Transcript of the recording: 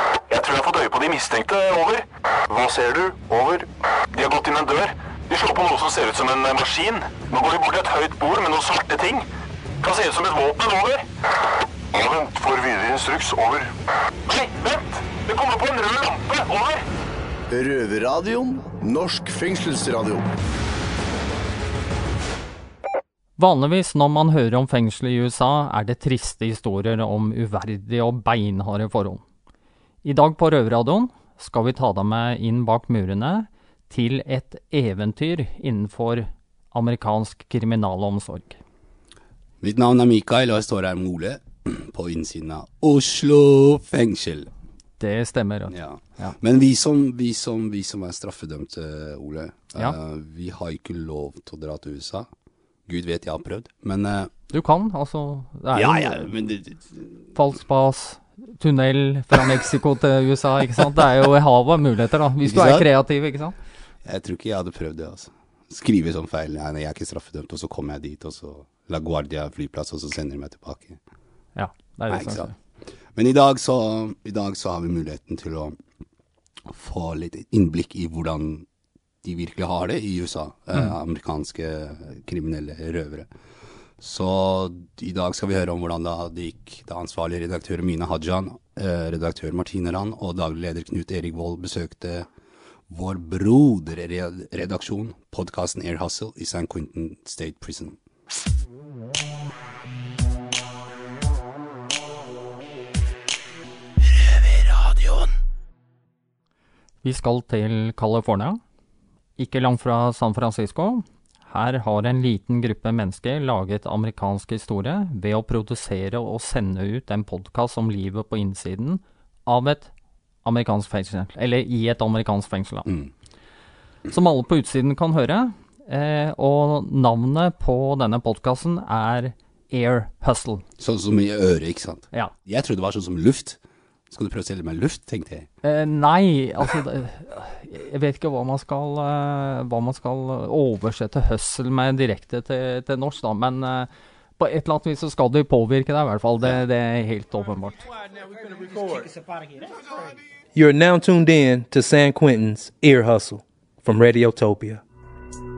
Jeg tror jeg har fått øye på de mistenkte. Er over. Hva ser du? Over. De har gått inn en dør. De slår på noe som ser ut som en eh, maskin. Nå går vi bort til et høyt bord med noen svarte ting. Kan se ut som et våpen. Over. Vent. Får videre instruks. Over. Nei, vent! Det kommer på en rød lampe. Over. Røverradioen. Norsk fengselsradio. Vanligvis når man hører om fengsel i USA, er det triste historier om uverdige og beinharde forhold. I dag på Røverradioen skal vi ta deg med inn bak murene til et eventyr innenfor amerikansk kriminalomsorg. Mitt navn er Mikael, og jeg står her med Ole på innsiden av Oslo fengsel. Det stemmer. Ja. Ja. Men vi som, vi, som, vi som er straffedømte, Ole, Ja. uh, vi har ikke lov til å dra til USA. Gud vet jeg har prøvd, men uh, Du kan, altså. Det er Ja, ja, men det, falsk bas, tunnel fra Mexico til USA, ikke sant. Det er jo i havet muligheter, da. Hvis du er kreativ, ikke sant. Jeg tror ikke jeg hadde prøvd det. altså. Skrive sånn feil. Nei, jeg er ikke straffedømt, og så kommer jeg dit, og så La Guardia flyplass, og så sender de meg tilbake. Ja, det er det som sant. Men i dag, så, i dag så har vi muligheten til å få litt innblikk i hvordan de virkelig har det i USA. Eh, amerikanske kriminelle røvere. Så i dag skal vi høre om hvordan det gikk da ansvarlig redaktør Mina Hajan, eh, redaktør Martine Rand og daglig leder Knut Erik Vold besøkte vår broderredaksjon, podkasten Air Hustle i San Quentin State Prison. Vi skal til California, ikke langt fra San Francisco. Her har en liten gruppe mennesker laget amerikansk historie ved å produsere og sende ut en podkast om livet på innsiden av et amerikansk fengsel, eller i et amerikansk fengsel. da. Mm. Som alle på utsiden kan høre. Eh, og navnet på denne podkasten er Air Hustle. Sånn som i øret, ikke sant? Ja. Jeg trodde det var sånn som luft. Skal du prøve å selge meg luft, tenkte jeg. Eh, nei, altså det, Jeg vet ikke hva man skal, eh, hva man skal oversette 'hustle' med direkte til, til norsk, da. Men eh, på et eller annet vis så skal det påvirke deg, i hvert fall. Det, det er helt åpenbart. You're now tuned in to San Quentin's Ear Hustle from Radiotopia.